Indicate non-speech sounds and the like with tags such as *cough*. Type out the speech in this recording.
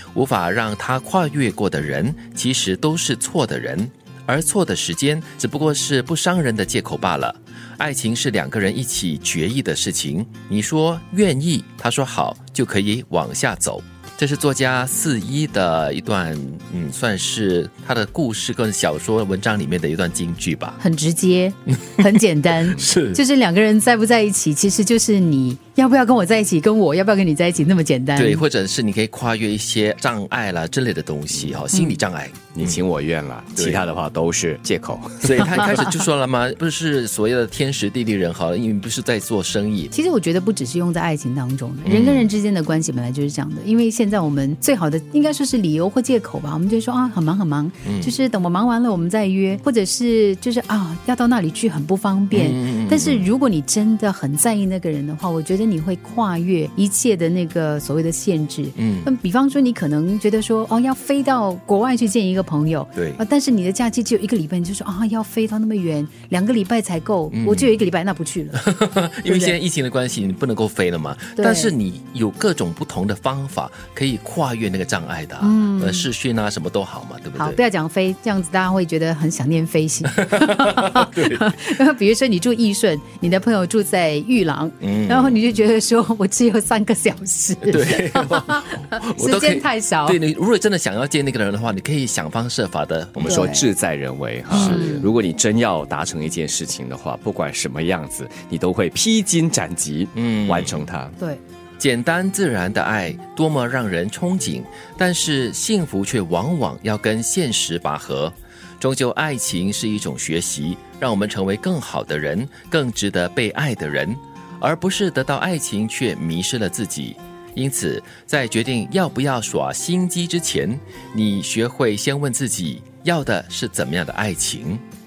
无法让他跨越过的人，其实都是错的人，而错的时间只不过是不伤人的借口罢了。爱情是两个人一起决议的事情，你说愿意，他说好，就可以往下走。这是作家四一的一段，嗯，算是他的故事跟小说文章里面的一段金句吧。很直接，很简单，是就是两个人在不在一起，其实就是你要不要跟我在一起，跟我要不要跟你在一起那么简单。对，，或者是你可以跨越一些障碍啦之类的东西哈、心理障碍。你情我愿了，嗯对其他的话都是借口。所以他一开始就说了嘛，不是所谓的天时地利人和，因为你不是在做生意，其实我觉得不只是用在爱情当中，人跟人之间的关系本来就是这样的。因为现在我们最好的应该说是理由或借口吧，我们就说啊很忙很忙，嗯就是等我忙完了我们再约，或者是就是啊要到那里去很不方便。嗯但是如果你真的很在意那个人的话，我觉得你会跨越一切的那个所谓的限制。嗯那比方说你可能觉得说哦要飞到国外去见一个朋友，对啊，但是你的假期只有一个礼拜，你就说啊要飞到那么远，两个礼拜才够，嗯我只有一个礼拜，那不去了。因为现在疫情的关系，你不能够飞了嘛。对但是你有各种不同的方法可以跨越那个障碍的、啊，呃，视讯啊什么都好嘛，对不嗯好，不对？要讲飞，这样子大家会觉得很想念 *laughs* 飞行。然后 *laughs* 比如说你住义顺，你的朋友住在玉郎，然后你就觉得说我只有三个小时，嗯 *laughs* *laughs* 对，我时都可以间太少。对你如果真的想要见那个人的话，你可以想方设法的。我们说对志在人为哈，如果你真要达成一件事情的话，不管什么样子，你都会披荆斩棘，嗯嗯，完成它。对简单自然的爱多么让人憧憬，但是幸福却往往要跟现实拔河。终究，爱情是一种学习，让我们成为更好的人，更值得被爱的人，而不是得到爱情却迷失了自己。因此，在决定要不要耍心机之前，你学会先问自己要的是怎么样的爱情。